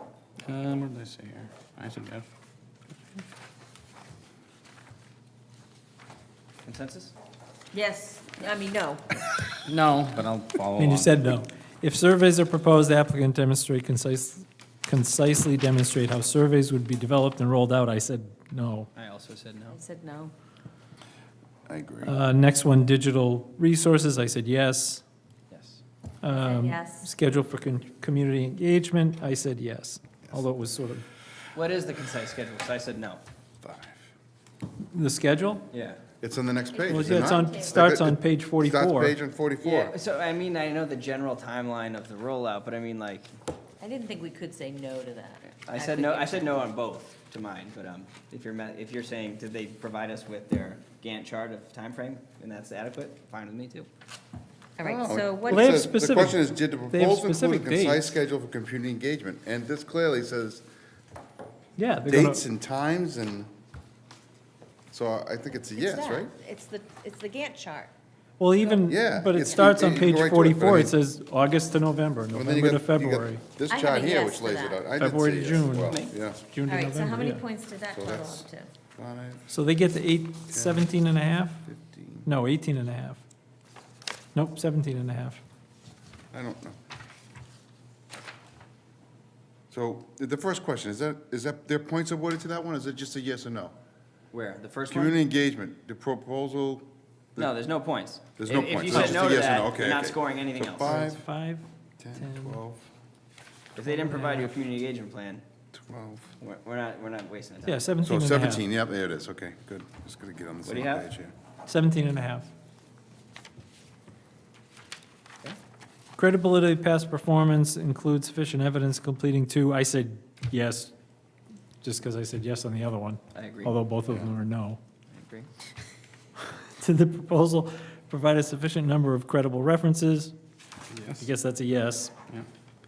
Um, what did I say here? I said F. Consensus? Yes, I mean, no. No, but I'll follow Oh, And you along. said no. If surveys are proposed, the applicant demonstrate concise, concisely demonstrate how surveys would be developed and rolled out. I said no. I also said no. I said no. I agree. Uh, Next one, digital resources, I said yes. Yes. Um, yes. Schedule for con- community engagement, I said yes, although it was sort of, What is the concise schedule? So I said no. Five. the schedule? Yeah. It's on the next page, Well, is yeah, it it's not? on- it starts on It- it page 44. Starts page on 44. Yeah, so I mean, I know the general timeline of the rollout, but I mean, like, I didn't think we could say no to that. I said no, I said no on both to mine, but, um, if you're, ma- if you're saying, did they provide us with their Gantt chart of time frame, and that's adequate, fine with me too. All right, Oh, so it what? Well, they have says- The specific- question is, did the they have proposal include specific a concise dates. schedule for community engagement? And this clearly says Yeah. they're gonna- dates and times and, so I think it's a it's yes, that. right? It's the, it's the Gantt chart. Well, even, Yeah, but it it's- starts on you- you page go right to it, but I 44, mean- it says August to November, Well, then you November to got- you got February, This I have chart a here, yes which to lays it that. out. I did February say to yes June. as well, Yeah. All June to right, so how November, many yeah. points did that So total that's- up to? Five, So they get to eight, 17 and a half? 15, No, 18 and a half. Nope, 17 and a half. I don't know. So the- the first question, is that, is that, their points awarded to that one? Is it just a yes or no? Where, the first one? Community engagement, the proposal, No, there's no points. There's no If- points. If It's you just said a no to yes or no. that, Okay, you're not okay. scoring anything So else. five. It's Five, 10, 10. 12, If they didn't provide you a community engagement plan, 12. we're, we're not, we're not wasting yeah, time. 17 So and a half. 17, yep, there it is, okay, good. Just gonna get on the What same do you have? page here. 17 and a half. Credibility of past performance includes sufficient evidence completing two. I said yes, just because I said yes on the other one, I agree, I although both of them are no. agree. Did the proposal provide a sufficient number of credible references? I guess that's a yes. Yeah.